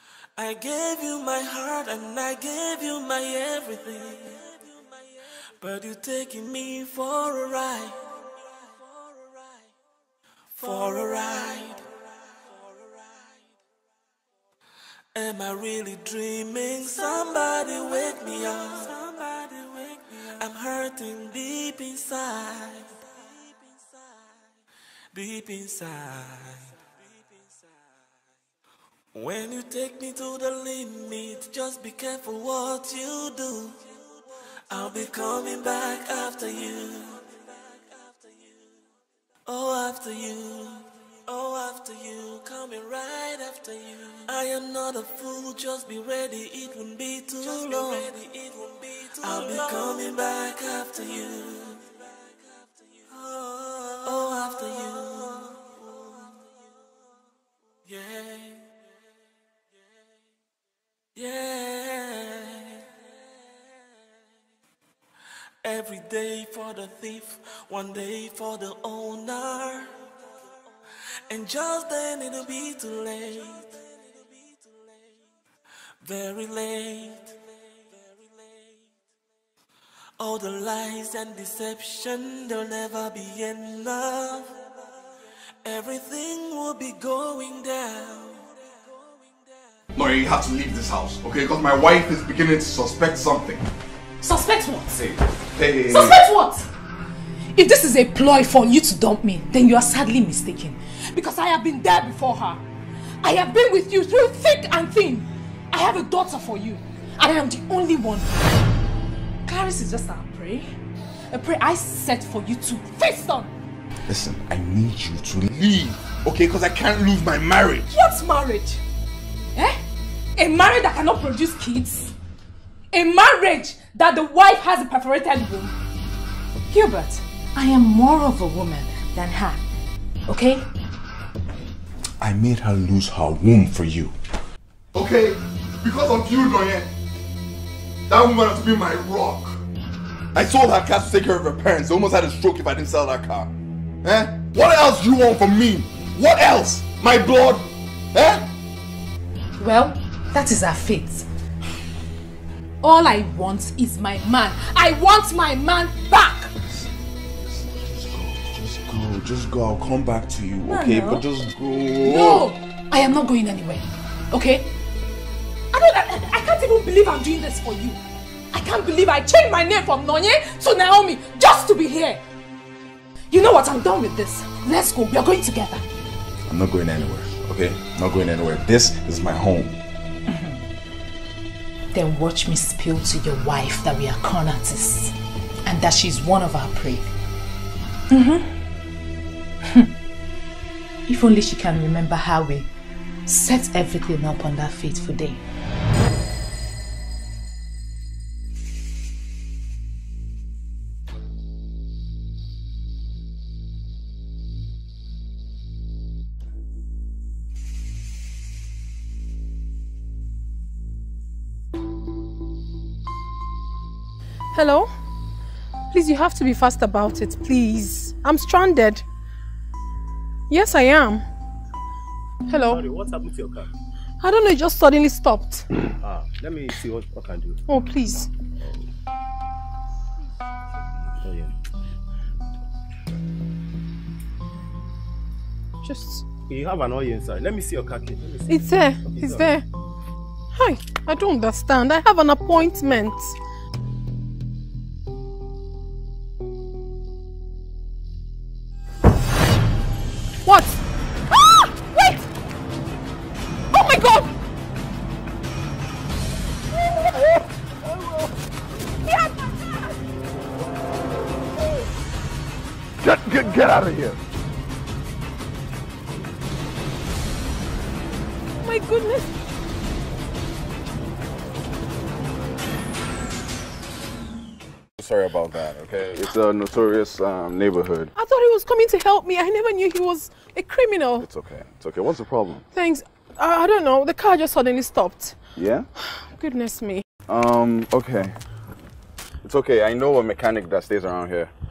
I gave you my heart and I gave you my everything. But you're taking me for a ride. For a ride. Am I really dreaming? Somebody wake me up. I'm hurting deep inside. Deep inside. When you take me to the limit, just be careful what you do. I'll be coming back after you. Oh, after you. Oh, after you. Coming right after you. I am not a fool, just be ready. It won't be too long. I'll be coming back after you. Oh, after you. Yeah. Yeah. Every day for the thief, one day for the owner. And just then it'll be too late. Very late. All the lies and deception, they'll never be enough. Everything will be going down. No, you have to leave this house, okay? Because my wife is beginning to suspect something. Suspect what? Hey, hey, hey. Suspect what? If this is a ploy for you to dump me, then you are sadly mistaken. Because I have been there before her. I have been with you through thick and thin. I have a daughter for you. And I am the only one. Clarice is just a prey. A prey I set for you to feast on. Listen, I need you to leave, okay? Because I can't lose my marriage. What's marriage? Eh? A marriage that cannot produce kids? A marriage that the wife has a perforated womb? Gilbert, I am more of a woman than her. Okay? I made her lose her womb for you. Okay? Because of you, Doyen. That woman has been my rock. I sold her car to take care of her parents. They almost had a stroke if I didn't sell that car. Eh? What else do you want from me? What else? My blood? Eh? Well, that is her fate. All I want is my man. I want my man back. Just go, just go. I'll come back to you, No, okay? no. But just go. No, I am not going anywhere. Okay? I don't. I, I can't even believe I'm doing this for you. I can't believe I changed my name from Nonye to Naomi just to be here. You know what? I'm done with this. Let's go. We are going together. I'm not going anywhere, okay? I'm not going anywhere. This is my home. Then watch me spill to your wife that we are con artists and that she's one of our prey. Mm-hmm. If only she can remember how we set everything up on that fateful day. Hello? Please, you have to be fast about it, please. I'm stranded. Yes, I am. Hello? Sorry, what's happened to your car? I don't know, it just suddenly stopped. Ah, let me see what, what I can do. Oh, please. Oh, yeah. Just. You have an oil inside. Let me see your car key. Let me see. It's there. Okay, It's there. Hi. I don't understand. I have an appointment. Notorious um, neighborhood. I thought he was coming to help me. I never knew he was a criminal. It's okay. It's okay. What's the problem? Thanks. I, I don't know. The car just suddenly stopped. Yeah? Goodness me. Um, okay. It's okay. I know a mechanic that stays around here.